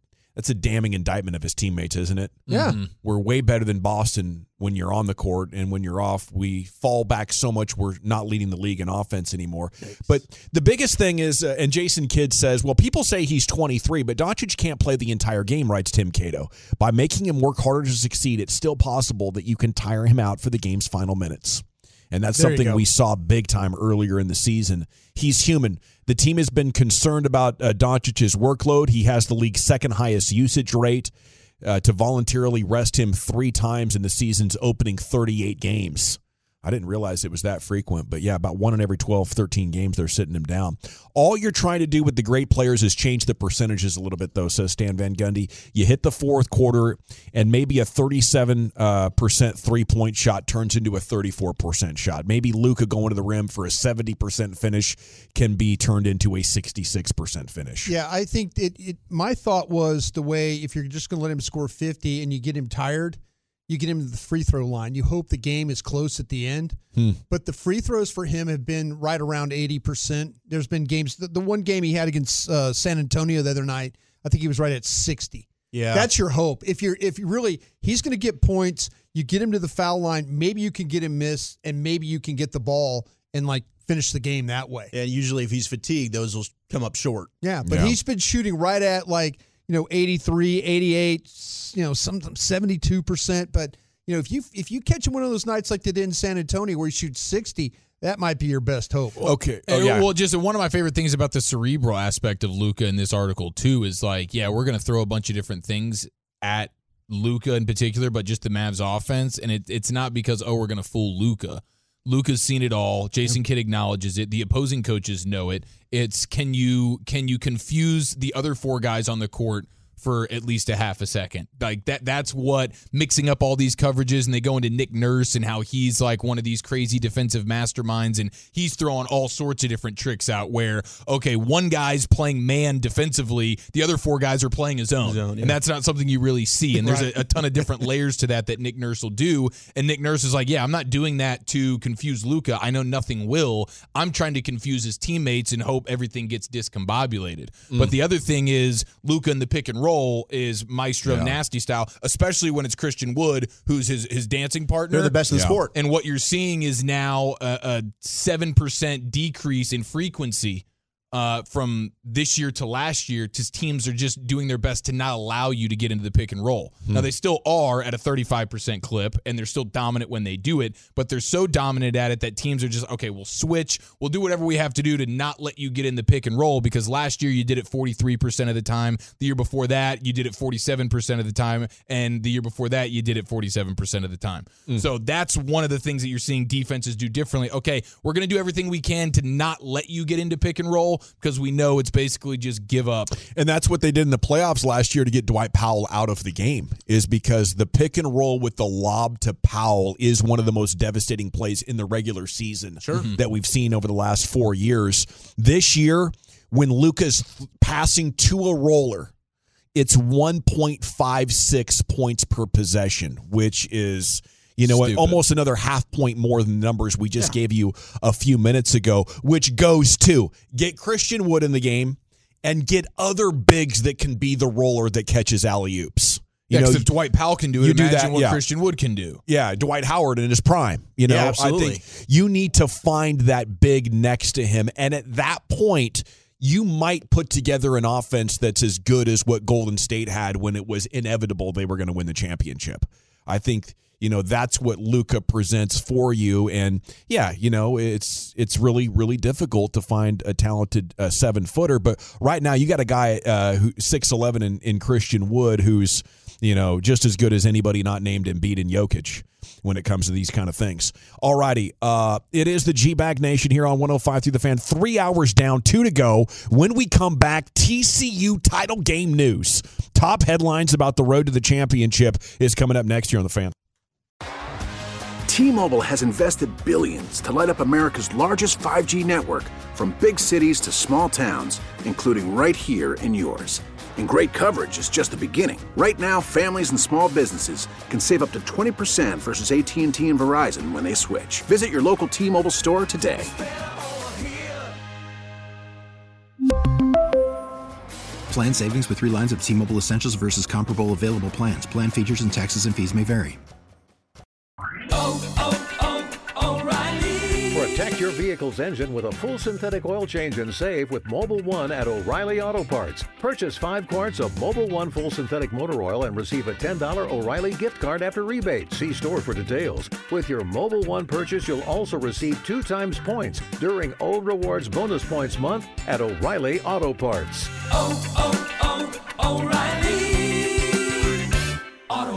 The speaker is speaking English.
that's a damning indictment of his teammates, isn't it? Yeah. We're way better than Boston when you're on the court, and when you're off, we fall back so much we're not leading the league in offense anymore. But the biggest thing is, uh, and Jason Kidd says, well, people say he's 23, but Doncic can't play the entire game, writes Tim Cato. By making him work harder to succeed, it's still possible that you can tire him out for the game's final minutes. And that's There you something go. we saw big time earlier in the season. He's human. The team has been concerned about uh, Doncic's workload. He has the league's second highest usage rate. Uh, to voluntarily rest him three times in the season's opening 38 games. I didn't realize it was that frequent, but yeah, about one in every 12, 13 games they're sitting him down. All you're trying to do with the great players is change the percentages a little bit, though, says Stan Van Gundy. You hit the fourth quarter, and maybe a 37% uh, percent three point shot turns into a 34% shot. Maybe Luca going to the rim for a 70% finish can be turned into a 66% finish. Yeah, I think it. it my thought was the way if you're just going to let him score 50 and you get him tired, you get him to the free throw line. You hope the game is close at the end, but the free throws for him have been right around 80 percent. There's been games. The, the one game he had against uh, San Antonio the other night, I think he was right at 60. Yeah. That's your hope. If you're if you really he's going to get points, you get him to the foul line, maybe you can get him miss and maybe you can get the ball and like finish the game that way. and usually if he's fatigued, those will come up short. Yeah, but Yeah. he's been shooting right at like, you know, 83, 88, s- you know, sometimes 72%, but you know, if you if you catch him one of those nights like they did in San Antonio where he shoots 60, that might be your best hope. Okay. Oh, Uh, Well, just one of my favorite things about the cerebral aspect of Luca in this article too is like, yeah, we're gonna throw a bunch of different things at Luca in particular, but just the Mavs offense, and it, it's not because oh we're gonna fool Luca. Luca's seen it all. Jason Kidd acknowledges it. The opposing coaches know it. It's can you can you confuse the other four guys on the court for at least a half a second. Like that that's what mixing up all these coverages and they go into Nick Nurse and how he's like one of these crazy defensive masterminds and he's throwing all sorts of different tricks out where okay, one guy's playing man defensively, the other four guys are playing his own. And that's not something you really see and there's a, a ton of different layers to that that Nick Nurse will do and Nick Nurse is like, "Yeah, I'm not doing that to confuse Luca. I know nothing will. I'm trying to confuse his teammates and hope everything gets discombobulated." Mm. But the other thing is Luca in the pick and roll is maestro nasty style, especially when it's Christian Wood who's his his dancing partner. They're the best in the Yeah. sport. And what you're seeing is now a seven percent decrease in frequency uh, from this year to last year to teams are just doing their best to not allow you to get into the pick and roll. Hmm. Now they still are at a 35% clip and they're still dominant when they do it, but they're so dominant at it that teams are just okay, we'll switch, we'll do whatever we have to do to not let you get in the pick and roll because last year you did it 43% of the time, the year before that you did it 47% of the time and the year before that you did it 47% of the time. So that's one of the things that you're seeing defenses do differently. Okay, we're going to do everything we can to not let you get into pick and roll because we know it's basically just give up. And that's what they did in the playoffs last year to get Dwight Powell out of the game, is because the pick and roll with the lob to Powell is one of the most devastating plays in the regular season Mm-hmm. that we've seen over the last four years. This year, when Luca's passing to a roller, it's 1.56 points per possession, which is. You know, what? Stupid. almost another half point more than the numbers we just gave you a few minutes ago, which goes to get Christian Wood in the game and get other bigs that can be the roller that catches alley oops. You Yeah, 'cause know, if Dwight Powell can do it, you do imagine that, what yeah. Christian Wood can do. yeah, Dwight Howard in his prime. You know, Yeah, I absolutely. think you need to find that big next to him, and at that point. You might put together an offense that's as good as what Golden State had when it was inevitable they were going to win the championship. I think you know that's what Luca presents for you, and yeah, you know it's it's really really difficult to find a talented uh, seven footer. But right now you got a guy uh, who six eleven in, in Christian Wood who's you know just as good as anybody not named Embiid and Jokic when it comes to these kind of things. All righty. Uh, it is the G Bag Nation here on 105 through the fan. Three hours down, two to go. When we come back, TCU title game news. Top headlines about the road to the championship is coming up next year on the fan. T-Mobile has invested billions to light up America's largest 5G network from big cities to small towns, including right here in yours. And great coverage is just the beginning. Right now, families and small businesses can save up to 20% versus AT&T and Verizon when they switch. Visit your local T-Mobile store today. Plan savings with three lines of T Mobile Essentials versus comparable available plans. Plan features and taxes and fees may vary. Protect your vehicle's engine with a full synthetic oil change and save with Mobile One at O'Reilly Auto Parts. Purchase five quarts of Mobile One full synthetic motor oil and receive a $10 O'Reilly gift card after rebate. See store for details. With your Mobile One purchase, you'll also receive two times points during O Rewards Bonus Points Month at O'Reilly Auto Parts.